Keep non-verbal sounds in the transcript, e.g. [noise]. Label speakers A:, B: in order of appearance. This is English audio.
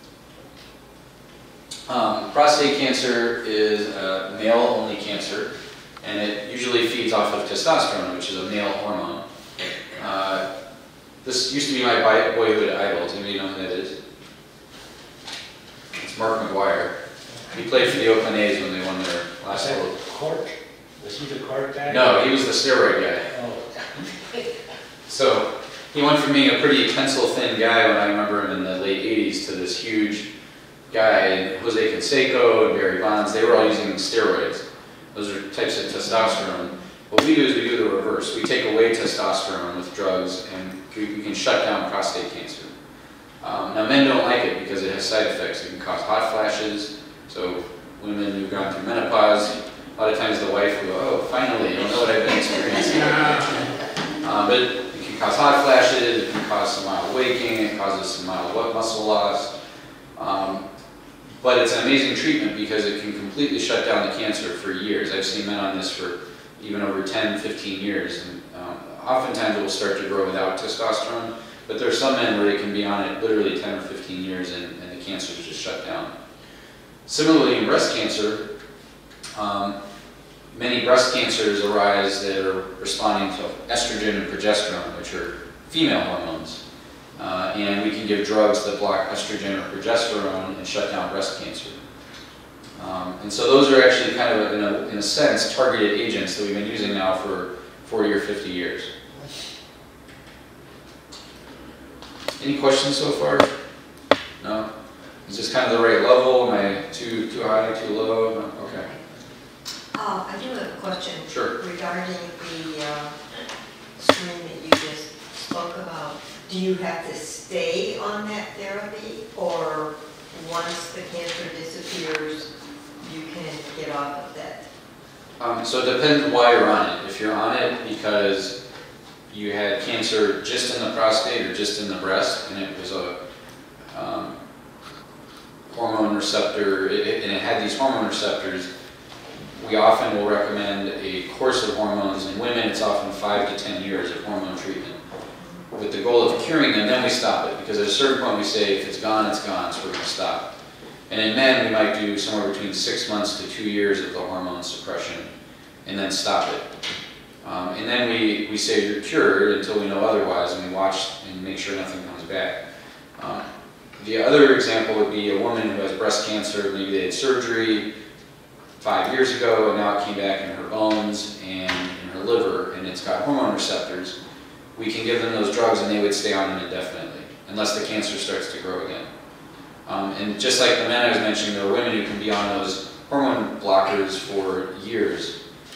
A: Um, prostate cancer is a male-only cancer, and it usually feeds off of testosterone, which is a male hormone. Uh, this used to be my boyhood idol. Does anybody know who that is? It's Mark McGwire. He played for the Oakland A's when they won their last World.
B: Was he the court guy?
A: No, he was the steroid guy.
B: Oh,
A: So he went from being a pretty pencil thin guy when I remember him in the late 80s to this huge guy. Jose Canseco and Barry Bonds, they were all using steroids. Those are types of testosterone. What we do is we do the reverse. We take away testosterone with drugs and we can shut down prostate cancer. Um, now men don't like it because it has side effects. It can cause hot flashes. So women who've gone through menopause, a lot of times the wife will go, oh, finally, I don't know what I've been experiencing. [laughs] Um, but it can cause hot flashes, it can cause some mild waking, it causes some mild muscle loss. Um, but it's an amazing treatment because it can completely shut down the cancer for years. I've seen men on this for even over 10, 15 years. And um, oftentimes it will start to grow without testosterone, but there are some men where they can be on it literally 10 or 15 years and, and the cancer is just shut down. Similarly, in breast cancer, um, many breast cancers arise that are responding to estrogen and progesterone, which are female hormones. Uh, and we can give drugs that block estrogen or progesterone and shut down breast cancer. Um, and so those are actually kind of, in a, in a sense, targeted agents that we've been using now for 40 or 50 years. Any questions so far? No? Is this kind of the right level? Am I too, too high, too low? No? Okay,
C: Uh, I do have a question
A: sure.
C: regarding the uh, stream that you just spoke about. Do you have to stay on that therapy, or once the cancer disappears, you can get off of that?
A: Um, so it depends why you're on it. If you're on it because you had cancer just in the prostate or just in the breast, and it was a um, hormone receptor, it- and it had these hormone receptors, we often will recommend a course of hormones. In women, it's often five to 10 years of hormone treatment with the goal of curing them, then we stop it. Because at a certain point, we say, if it's gone, it's gone, so we're going to stop. And in men, we might do somewhere between six months to two years of the hormone suppression and then stop it. Um, and then we, we say you're cured until we know otherwise and we watch and make sure nothing comes back. Um, the other example would be a woman who has breast cancer, maybe they had surgery five years ago and now it came back in her bones and in her liver and it's got hormone receptors. We can give them those drugs and they would stay on them indefinitely unless the cancer starts to grow again. Um, and just like the men I was mentioning, there are women who can be on those hormone blockers for years,